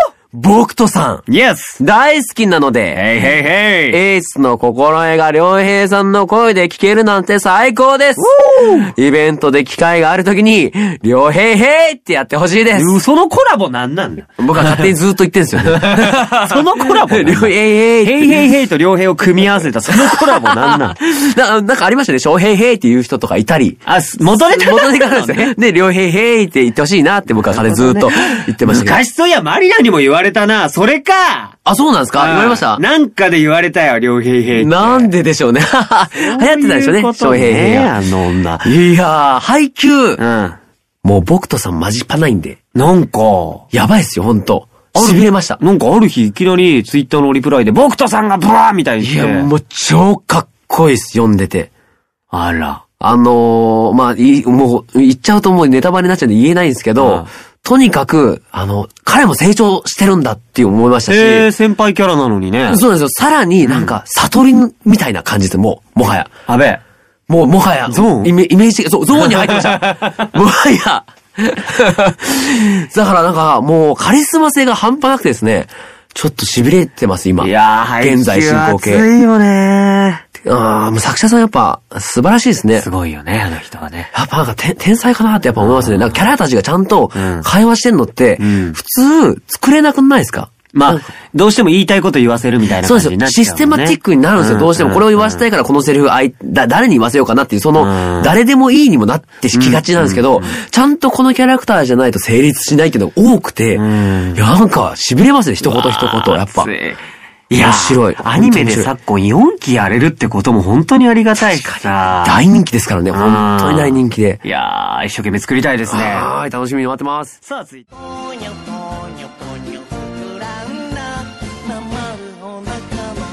僕とさん、 Yes! 大好きなので、 Hey, hey, hey! エースの心得が良平さんの声で聞けるなんて最高ですイベントで機会があるときに、良平へーってやってほしいですうそのコラボなんなんだ僕は勝手にずっと言ってんですよね。 そのコ ラボなん良だ平へーってヘイヘイヘイと両平を組み合わせたそのコラボな んなんななんかありましたね、翔平へいっていう人とかいたり。あ、す元ネタ元ネタがあるん ですね。で、両平へいって言ってほしいなって僕は彼ずっと言ってましたけど。昔そういやマリナにも言われたな。それかあ、そうなんですか言われましたなんかで言われたよ、両平平。なんででしょうね。流 行ってたでしょうね、そ翔う平いうことねへいあが。の女。いやー、配給うん。もう僕とさんマジパないんで。なんか、やばいっすよ、ほんと。痺れました。なんかある日いきなりツイッターのリプライで、僕とさんがブワーみたいにしいて。や、もう超かっこいいっす、読んでて。あら。あのー、まあ、い、もう、言っちゃうともうネタバレになっちゃうんで言えないんですけど、うんとにかく、あの、彼も成長してるんだって思いましたし、えー、先輩キャラなのにね。そうなんですよ。さらになんか、悟りみたいな感じです、もう、もはや。あべ。もう、もはや、ゾーンイメイメージが、そう、ゾーンに入ってま した。もはや。 だからなんか、もう、カリスマ性が半端なくてですね、ちょっと痺れてます、今。いやー、現在進行形配信は熱いよねああ、もう作者さんやっぱ、素晴らしいですね。すごいよね、あの人がね。やっぱなんか天天才かなってやっぱ思いますね。なんかキャラたちがちゃんとうん会話してんのって、うん普通作れなくないですかまあ、どうしても言いたいこと言わせるみたいなそう感ですじによ。なっちゃう、シね。ステマチックになるんですよ。どうしてもこれを言わせたいからこのセリフあい、だ、誰に言わせようかなっていう、そうんの、誰でもいいにもなってしきがちなんですけど、ちゃんとこのキャラクターじゃないと成立しないっていうのが多くて、いや、んなんか痺れますね、一言一言、やっぱ。いや、面白いアニメで昨今4期やれるってことも本当にありがたいしさ。大人気ですからね、本当に大人気で。いやー、一生懸命作りたいですね。はーい、楽しみに待ってます。さあ、続いて。